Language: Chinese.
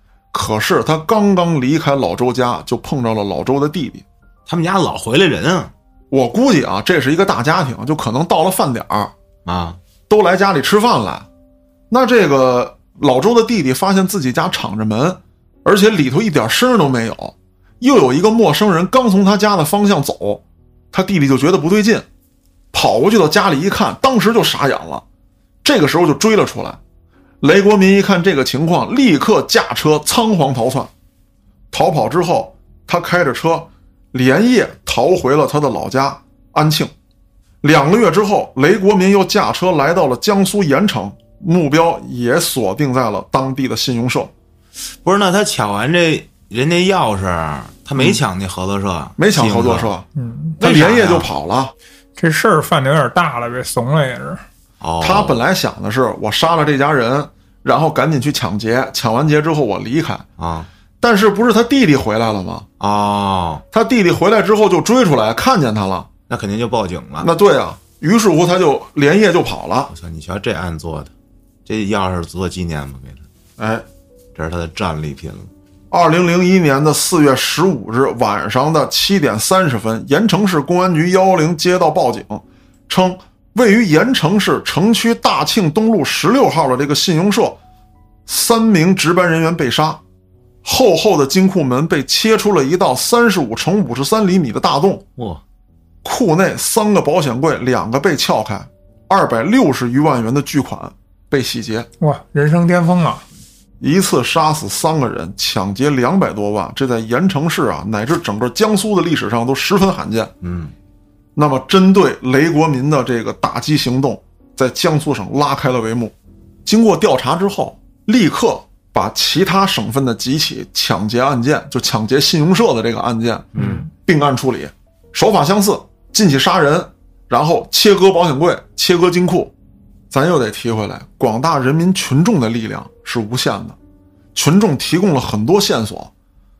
可是他刚刚离开老周家，就碰着了老周的弟弟。他们家老回来人啊，我估计啊，这是一个大家庭，就可能到了饭点儿，啊，都来家里吃饭来。那这个老周的弟弟发现自己家敞着门，而且里头一点声儿都没有，又有一个陌生人刚从他家的方向走，他弟弟就觉得不对劲，跑过去到家里一看，当时就傻眼了。这个时候就追了出来。雷国民一看这个情况，立刻驾车仓皇逃窜。逃跑之后，他开着车连夜逃回了他的老家安庆。两个月之后，雷国民又驾车来到了江苏盐城，目标也锁定在了当地的信用社。不是，那他抢完这人家钥匙，他没抢那合作社，没抢合作信用社，嗯，他为啥呀连夜就啊跑了。这事儿犯的有点大了呗，怂了也是。哦，他本来想的是，我杀了这家人，然后赶紧去抢劫，抢完劫之后我离开。啊但是不是他弟弟回来了吗？哦，他弟弟回来之后就追出来，看见他了。那肯定就报警了。那对啊，于是乎他就连夜就跑了我。操，你瞧这案做的，这钥匙足够纪念吗？给他，哎，这是他的战利品了。二零零一年的四月十五日晚上的七点三十分，盐城市公安局幺幺零接到报警，称位于盐城市城区大庆东路十六号的这个信用社，三名值班人员被杀，厚厚的金库门被切出了一道三十五乘五十三厘米的大洞，哇，库内三个保险柜两个被撬开，二百六十余万元的巨款被洗劫。哇，人生巅峰啊！一次杀死三个人，抢劫两百多万，这在盐城市啊，乃至整个江苏的历史上都十分罕见。嗯，那么，针对雷国民的这个打击行动，在江苏省拉开了帷幕。经过调查之后，立刻把其他省份的几起抢劫案件，就抢劫信用社的这个案件，嗯，并案处理，手法相似，进去杀人，然后切割保险柜，切割金库。咱又得提回来，广大人民群众的力量是无限的，群众提供了很多线索，